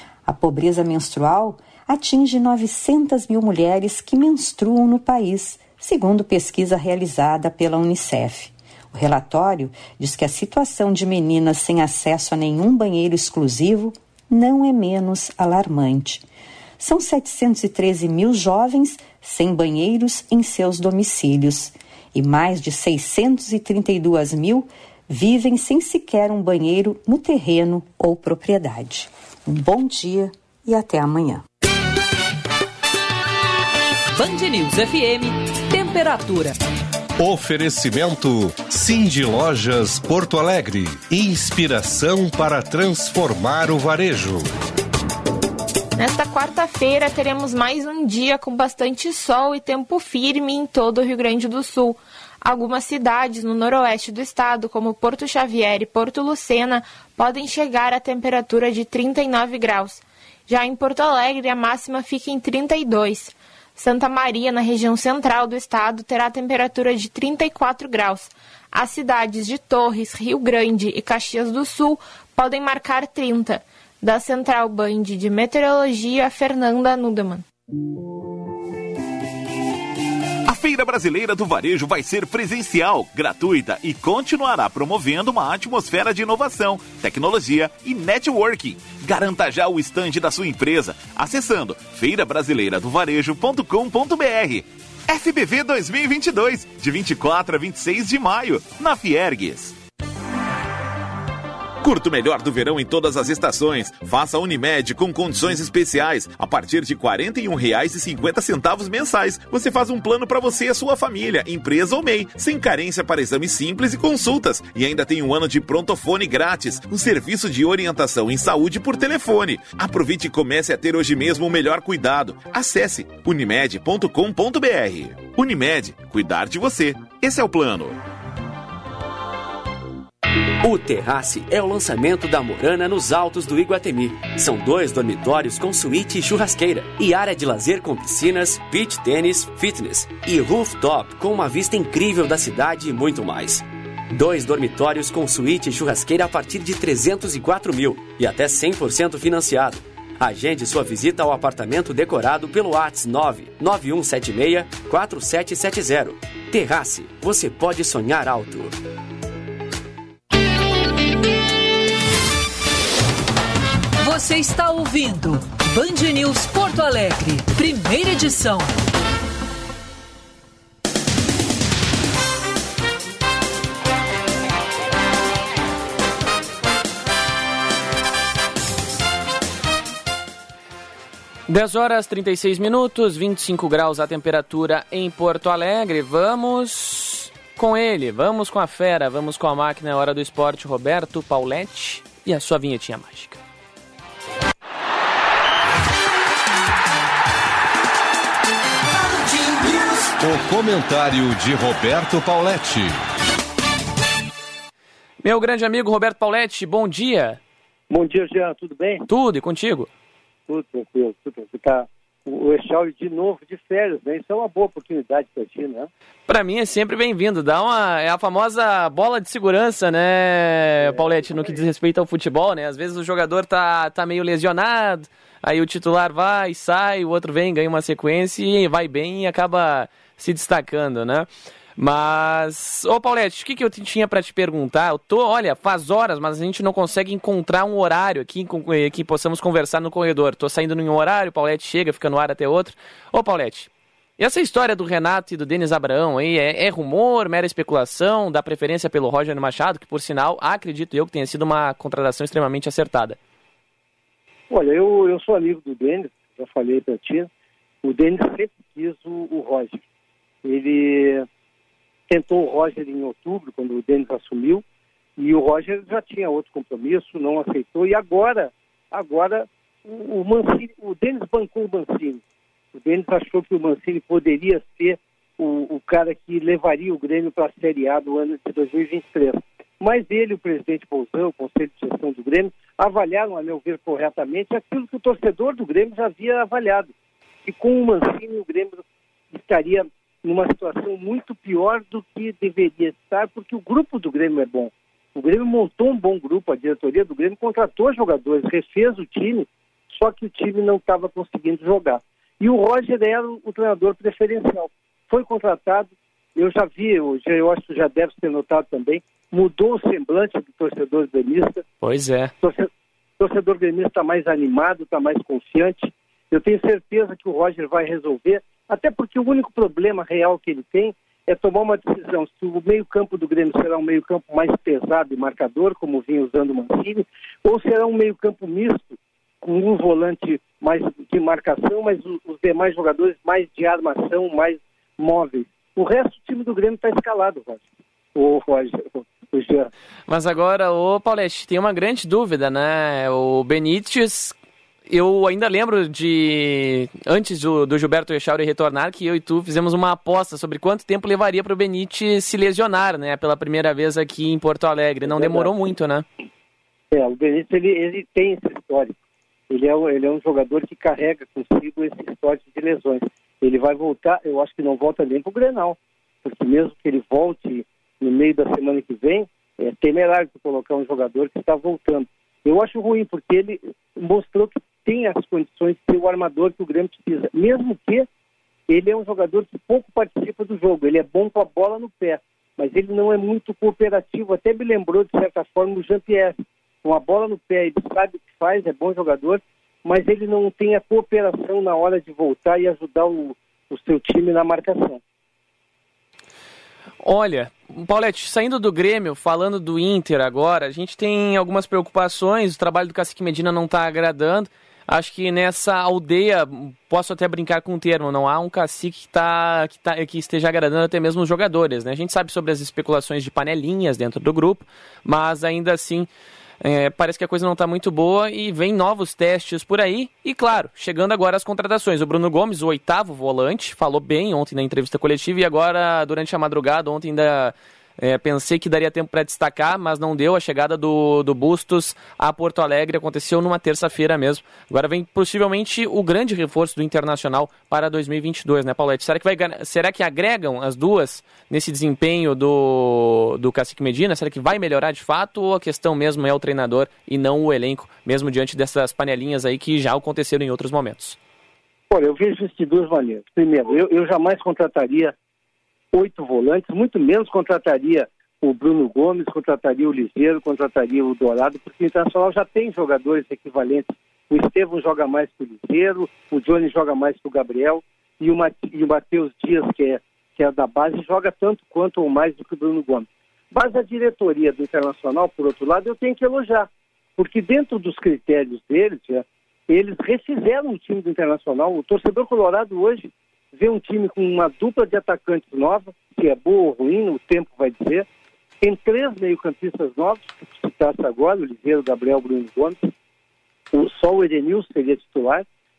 A pobreza menstrual atinge 900 mil mulheres que menstruam no país, segundo pesquisa realizada pela Unicef. O relatório diz que a situação de meninas sem acesso a nenhum banheiro exclusivo não é menos alarmante. São 713 mil jovens sem banheiros em seus domicílios e mais de 632 mil vivem sem sequer um banheiro no terreno ou propriedade. Um bom dia e até amanhã. Band News FM, temperatura. Oferecimento Cindy Lojas Porto Alegre. Inspiração para transformar o varejo. Nesta quarta-feira teremos mais um dia com bastante sol e tempo firme em todo o Rio Grande do Sul. Algumas cidades no noroeste do estado, como Porto Xavier e Porto Lucena, podem chegar a temperatura de 39 graus. Já em Porto Alegre, a máxima fica em 32. Santa Maria, na região central do estado, terá temperatura de 34 graus. As cidades de Torres, Rio Grande e Caxias do Sul podem marcar 30. Da Central Band de Meteorologia, Fernanda Nudeman. Feira Brasileira do Varejo vai ser presencial, gratuita e continuará promovendo uma atmosfera de inovação, tecnologia e networking. Garanta já o estande da sua empresa acessando feirabrasileiradovarejo.com.br. FBV 2022, de 24 a 26 de maio, na Fiergues. Curta o melhor do verão em todas as estações. Faça a Unimed com condições especiais. A partir de R$ 41,50 mensais, você faz um plano para você e a sua família, empresa ou MEI, sem carência para exames simples e consultas. E ainda tem um ano de prontofone grátis, um serviço de orientação em saúde por telefone. Aproveite e comece a ter hoje mesmo o melhor cuidado. Acesse unimed.com.br. Unimed, cuidar de você. Esse é o plano. O Terrace é o lançamento da Morana nos altos do Iguatemi. São dois dormitórios com suíte e churrasqueira e área de lazer com piscinas, beach tênis, fitness e rooftop com uma vista incrível da cidade e muito mais. Dois dormitórios com suíte e churrasqueira a partir de 304 mil e até 100% financiado. Agende sua visita ao apartamento decorado pelo ATS 99176 4770. Terrace, você pode sonhar alto. Você está ouvindo Band News Porto Alegre, primeira edição. Dez horas 36 minutos, 25 graus a temperatura em Porto Alegre. Vamos com ele, vamos com a fera, vamos com a máquina, é hora do esporte, Roberto Pauletti e a sua vinhetinha mágica. O comentário de Roberto Pauletti. Meu grande amigo Roberto Pauletti, bom dia. Bom dia, Jean, tudo bem? Tudo, e contigo? Tudo tranquilo, tudo tranquilo. Tá o Echauri de novo de férias, né? Isso é uma boa oportunidade para ti, né? Para mim é sempre bem-vindo. Dá uma é a famosa bola de segurança, né, é, Paulette, no que diz respeito ao futebol, né? Às vezes o jogador tá tá meio lesionado, aí o titular vai, sai, o outro vem, ganha uma sequência e vai bem e acaba se destacando, né? Mas, ô Paulette, o que, que eu tinha para te perguntar? Eu tô, olha, faz horas, mas a gente não consegue encontrar um horário aqui eh, que possamos conversar no corredor. Tô saindo em um horário, Paulette chega, fica no ar até outro. Ô Paulette, e essa história do Renato e do Denis Abraão aí, é, é, rumor, mera especulação, dá preferência pelo Roger Machado, que por sinal, acredito eu que tenha sido uma contratação extremamente acertada. Olha, eu, eu sou amigo do Denis, já falei para ti. O Denis sempre quis o, o Roger. Ele tentou o Roger em outubro, quando o Denis assumiu, e o Roger já tinha outro compromisso, não aceitou, e agora, agora o, Mancini, o Denis bancou o Mancini. O Denis achou que o Mancini poderia ser o, o cara que levaria o Grêmio para a Série A do ano de 2023. Mas ele, o presidente Bolsão, o Conselho de Gestão do Grêmio, avaliaram, a meu ver, corretamente aquilo que o torcedor do Grêmio já havia avaliado. E com o Mancini, o Grêmio estaria numa situação muito pior do que deveria estar, porque o grupo do Grêmio é bom. O Grêmio montou um bom grupo, a diretoria do Grêmio contratou jogadores, refez o time, só que o time não estava conseguindo jogar. E o Roger era o treinador preferencial. Foi contratado, eu já vi, eu, eu acho que já deve ter notado também, mudou o semblante do torcedor gremista. Pois é. O torcedor, torcedor gremista está mais animado, está mais confiante. Eu tenho certeza que o Roger vai resolver até porque o único problema real que ele tem é tomar uma decisão se o meio-campo do Grêmio será um meio-campo mais pesado e marcador, como vinha usando o Mancini, ou será um meio-campo misto, com um volante mais de marcação, mas os demais jogadores mais de armação, mais móveis. O resto do time do Grêmio está escalado, Roger. O Roger. Mas agora, o Paulete, tem uma grande dúvida, né? O Benítez eu ainda lembro de, antes do, do Gilberto Echauri retornar, que eu e tu fizemos uma aposta sobre quanto tempo levaria para o Benítez se lesionar, né? Pela primeira vez aqui em Porto Alegre. Não é demorou muito, né? É, o Benítez, ele, ele tem esse histórico. Ele é, ele é um jogador que carrega consigo esse histórico de lesões. Ele vai voltar, eu acho que não volta nem para o Grenal, porque mesmo que ele volte no meio da semana que vem, é temerário colocar um jogador que está voltando. Eu acho ruim, porque ele mostrou que tem as condições de ser o armador que o Grêmio precisa, mesmo que ele é um jogador que pouco participa do jogo, ele é bom com a bola no pé, mas ele não é muito cooperativo, até me lembrou de certa forma o Jean-Pierre, com a bola no pé, ele sabe o que faz, é bom jogador, mas ele não tem a cooperação na hora de voltar e ajudar o, o seu time na marcação. Olha, Paulette, saindo do Grêmio, falando do Inter agora, a gente tem algumas preocupações, o trabalho do Cacique Medina não está agradando. Acho que nessa aldeia, posso até brincar com o termo, não há um cacique que, tá, que, tá, que esteja agradando até mesmo os jogadores. Né? A gente sabe sobre as especulações de panelinhas dentro do grupo, mas ainda assim é, parece que a coisa não está muito boa e vem novos testes por aí. E claro, chegando agora as contratações. O Bruno Gomes, o oitavo volante, falou bem ontem na entrevista coletiva e agora, durante a madrugada, ontem ainda é, pensei que daria tempo para destacar, mas não deu. A chegada do, do Bustos a Porto Alegre aconteceu numa terça-feira mesmo. Agora vem possivelmente o grande reforço do Internacional para 2022, né, Paulette? Será que, vai, será que agregam as duas nesse desempenho do, do Cacique Medina? Será que vai melhorar de fato ou a questão mesmo é o treinador e não o elenco, mesmo diante dessas panelinhas aí que já aconteceram em outros momentos? Olha, eu vejo isso de duas maneiras. Primeiro, eu, eu jamais contrataria oito volantes, muito menos contrataria o Bruno Gomes, contrataria o Liseiro, contrataria o Dourado, porque o Internacional já tem jogadores equivalentes. O Estevam joga mais que o Liseiro, o Johnny joga mais que o Gabriel, e o, e o Matheus Dias, que é, que é da base, joga tanto quanto ou mais do que o Bruno Gomes. Mas a diretoria do Internacional, por outro lado, eu tenho que elogiar, porque dentro dos critérios deles, já, eles refizeram o time do Internacional. O torcedor colorado hoje vê um time com uma dupla de atacantes nova, que é boa ou ruim, o tempo vai dizer. Tem três meio-campistas novos, que citasse agora, o Ligeiro, Gabriel, Bruno Gomes. O, só o Edenilson seria titular.